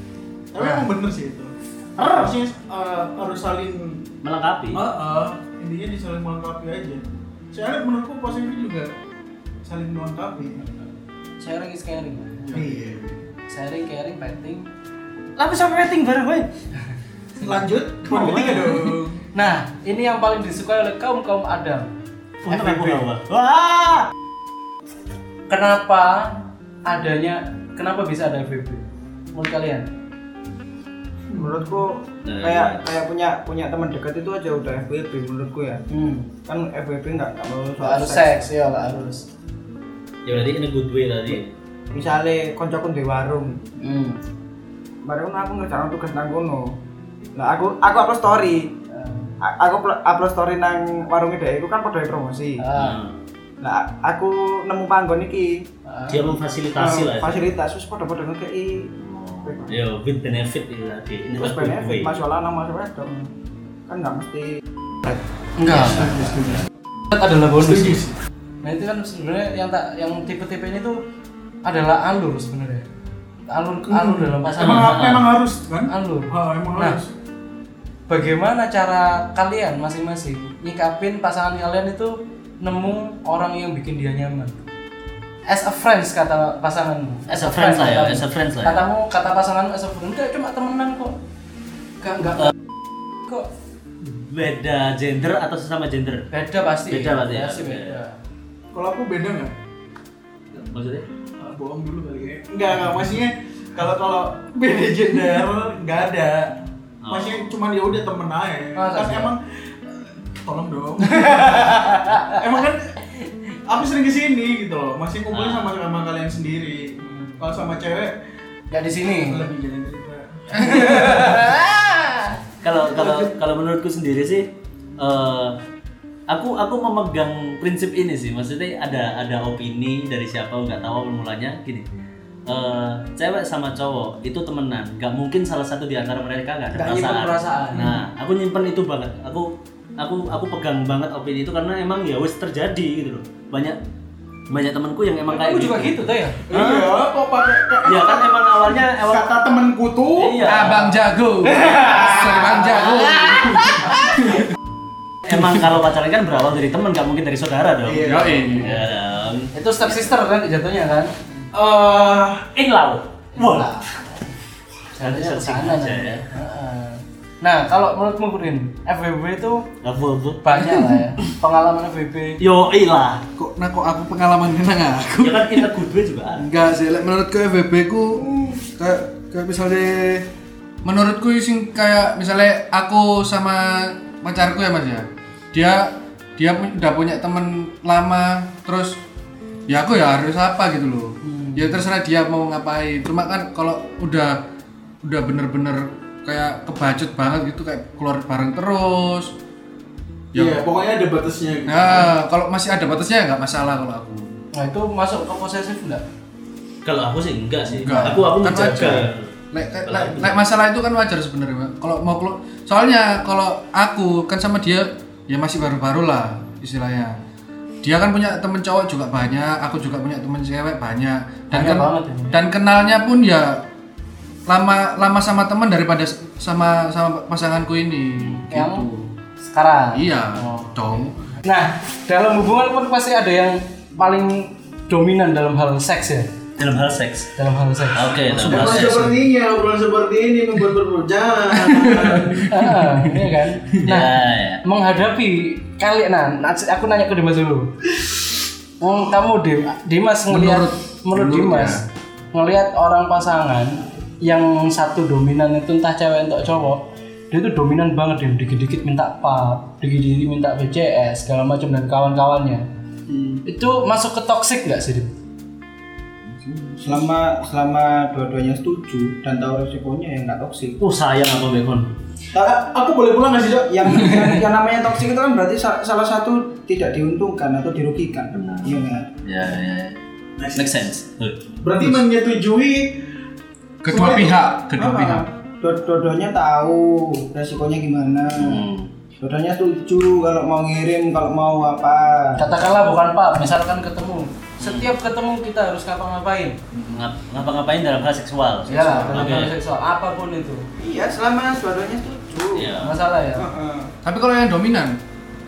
tapi Nah. emang bener sih itu harusnya eh, harus saling melengkapi Heeh, intinya di saling melengkapi aja. Soalnya menurutku positif juga saling melengkapi. Sharing is caring. Iya. Sharing caring penting. lalu sampai rating bareng woi Lanjut, poin ketiga dong. Nah, ini yang paling disukai oleh kaum kaum Adam. untung aku bawa wah Kenapa adanya? Kenapa bisa ada FBB? Menurut kalian? Menurutku Nah, kayak kayak punya punya teman dekat itu aja udah FBB menurutku ya. Hmm. Kan FBB nggak nggak perlu soal Harus seks ya, nggak harus. ya berarti ini good way tadi Misalnya koncoku di warung, Hmm. baru aku ngerjain tugas nang kono. Nah aku aku upload story. A- aku pl- upload story nang warung dhek iku kan padha promosi. Ah. Nah aku nemu panggon iki. Ah. Hmm. dia memfasilitasi Eh, lah ya. Fasilitas wis padha-padha ngekeki. ya with benefit itu tadi ini lah Terus good benefit way masalah nama masalah dong. Kan nggak mesti Enggak. adalah bonus. Nah itu kan sebenarnya yang tak yang tipe-tipe ini tuh adalah alur sebenarnya. Alur alur dalam Emang pasangan. Ah, apa emang harus kan? Alur. Ah, emang Nah. harus. Bagaimana cara kalian masing-masing nyikapin pasangan kalian itu nemu orang yang bikin dia nyaman? As a friends kata pasanganmu. As a friends lah ya, katamu. as a friends lah ya. Katamu kata pasanganmu as a friends enggak cuma temenan kok. Enggak enggak Eh. kok beda gender atau sesama gender beda pasti. Beda pasti ya, Pasti oke. beda. Kalau aku beda nggak? maksudnya Ah, bohong dulu kali ya. Enggak enggak maksudnya kalau kalau beda gender nggak ada. Oh. Maksudnya cuman ya udah temen aja. Masa Kan sih? emang tolong dong. emang kan aku sering kesini gitu loh. Masih kumpul sama sama kalian sendiri. Kalau sama cewek Enggak di sini. lebih jalan cerita. kalau kalau kalau menurutku sendiri sih eh, aku aku memegang prinsip ini sih maksudnya ada ada opini dari siapa nggak tahu awal mulanya gini eh, cewek sama cowok itu temenan nggak mungkin salah satu di antara mereka nggak ada Nggak nyimpen perasaan. perasaan. nah aku nyimpen itu banget aku aku aku pegang banget opini itu karena emang ya wes terjadi gitu loh banyak banyak temanku yang emang kayak Kamu juga gitu tuh ya? Iya, kok pakai kayak ya kan emang awalnya awal kata temanku tuh. iya Abang jago. Abang jago. Iya. emang kalau pacaran kan berawal dari teman nggak mungkin dari saudara dong Yo, Iya dong. Itu step sister kan jatuhnya kan? Eh, Ing lau. Wah. Jalannya ke Searching sana aja Iya, nanti. ya. Heeh. Nah, kalau menurutmu Gurin, FWB itu Apa-apa. banyak lah ya pengalaman FWB. Yo ilah. Kok nah kok aku pengalaman kenang aku? Ya kan kita good way juga. ada. Enggak sih, like, menurutku FBB ku kayak kayak misalnya menurutku sing kayak misalnya aku sama pacarku ya Mas ya. Dia dia pu- udah punya temen lama terus ya aku ya harus apa gitu loh. Ya terserah dia mau ngapain. Cuma kan kalau udah udah bener-bener kayak kebacut banget gitu kayak keluar bareng terus. Ya. Iya, pokoknya ada batasnya gitu. Nah, kalau masih ada batasnya nggak masalah kalau aku. Nah, itu masuk ke posesif enggak? Kalau aku sih enggak sih. Enggak. Aku aku Kan wajar. menjaga. Lek, lek- lek- lek masalah itu kan wajar sebenarnya Pak. kalau mau kelu- soalnya kalau aku kan sama dia ya masih baru-baru lah istilahnya dia kan punya temen cowok juga banyak aku juga punya temen cewek banyak dan Banyak banget ini. dan kenalnya pun ya lama lama sama temen daripada s- sama sama pasanganku ini Yang gitu sekarang. iya Oh. dong Nah, dalam hubungan pun pasti ada yang paling dominan dalam hal seks ya. Dalam hal seks. Dalam hal seks. Oke, dalam hal Obrolan seks. sepertinya, obrolan seperti ini membuat berbicara. Ah, iya kan? Ya, Nah, ya. menghadapi kali nah, nah, aku nanya ke Dimas dulu. Wong kamu Dim- Dimas ngelihat menurut, Menurut- menurut ya. Dimas ngelihat orang pasangan yang satu dominan itu entah cewek atau cowok dia itu dominan banget Dim, dikit-dikit minta pap, dikit-dikit minta BCS, segala macam dan kawan-kawannya. Itu masuk ke toxic nggak sih? Dim? selama selama dua-duanya setuju dan tahu resikonya ya nggak toksik Oh sayang apa Bekon? Ta- aku boleh pulang nggak sih, Cok? yang, yang yang namanya toksik itu kan berarti sa- salah satu tidak diuntungkan atau dirugikan iya nggak Ya, ya. ya. Make sense. Tuh. Berarti menyetujui kedua Semua- pihak kedua Ah, pihak dua- dua-duanya tahu resikonya gimana Hmm. dua-duanya setuju kalau mau ngirim kalau mau apa Katakanlah bukan pap, misalkan ketemu. Setiap ketemu kita harus ngapa-ngapain. Ngap- ngapa-ngapain dalam hal seksual? Ya, dalam hal Oke. seksual apapun itu. iya selama dua-duanya setuju Iya. Ya. Masalah ya. Heeh. tapi kalau yang dominan